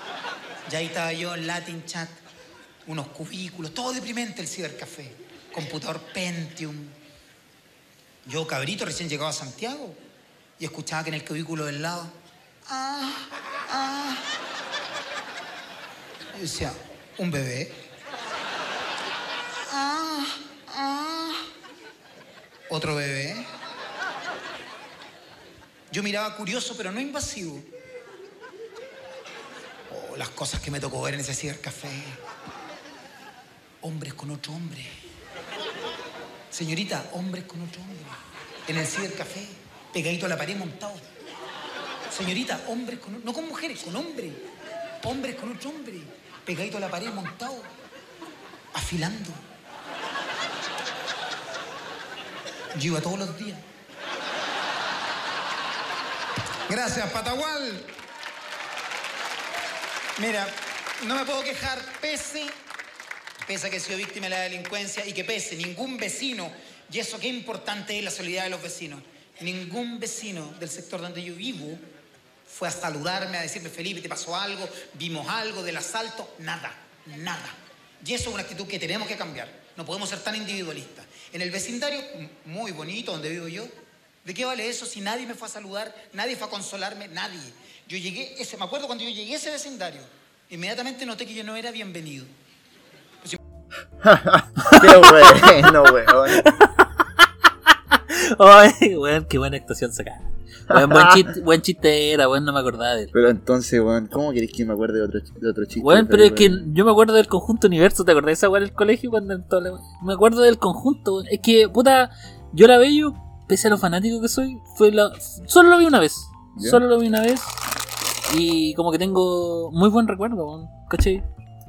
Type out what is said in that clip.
Ya ahí estaba yo en Latin Chat, unos cubículos, todo deprimente el cibercafé. Computador Pentium. Yo, cabrito, recién llegaba a Santiago y escuchaba que en el cubículo del lado. Ah, ah. Y decía, ¿un bebé? Ah, ah. ¿Otro bebé? Yo miraba curioso, pero no invasivo. Oh, las cosas que me tocó ver en ese cibercafé. Hombres con otro hombre. Señorita, hombres con otro hombre. En el cibercafé, pegadito a la pared montado. Señorita, hombres con o- No con mujeres, con hombres. Hombres con otro hombre. Pegadito a la pared montado. Afilando. Yo iba todos los días. Gracias, Patagual. Mira, no me puedo quejar, pese, pese a que he sido víctima de la delincuencia y que pese, ningún vecino, y eso qué importante es la solidaridad de los vecinos, ningún vecino del sector donde yo vivo fue a saludarme, a decirme, Felipe, ¿te pasó algo? ¿Vimos algo del asalto? Nada, nada. Y eso es una actitud que tenemos que cambiar. No podemos ser tan individualistas. En el vecindario, m- muy bonito donde vivo yo, ¿de qué vale eso si nadie me fue a saludar, nadie fue a consolarme, nadie? Yo llegué, ese, me acuerdo cuando yo llegué a ese vecindario, inmediatamente noté que yo no era bienvenido. Qué bueno, weón. Ay, weón, qué buena actuación sacada. Weón, buen, chiste, buen chiste era, weón, no me acordaba de él. Pero entonces, weón, ¿cómo queréis que me acuerde de otro, ch- de otro chiste? Weón, pero es que weón? yo me acuerdo del conjunto universo, ¿te acordás de esa weón del colegio? cuando en todo la- Me acuerdo del conjunto, weón. es que, puta, yo la veo, pese a lo fanático que soy, fue la... solo lo vi una vez. Ya. Solo lo vi una vez y como que tengo muy buen recuerdo, weón, ¿cachai?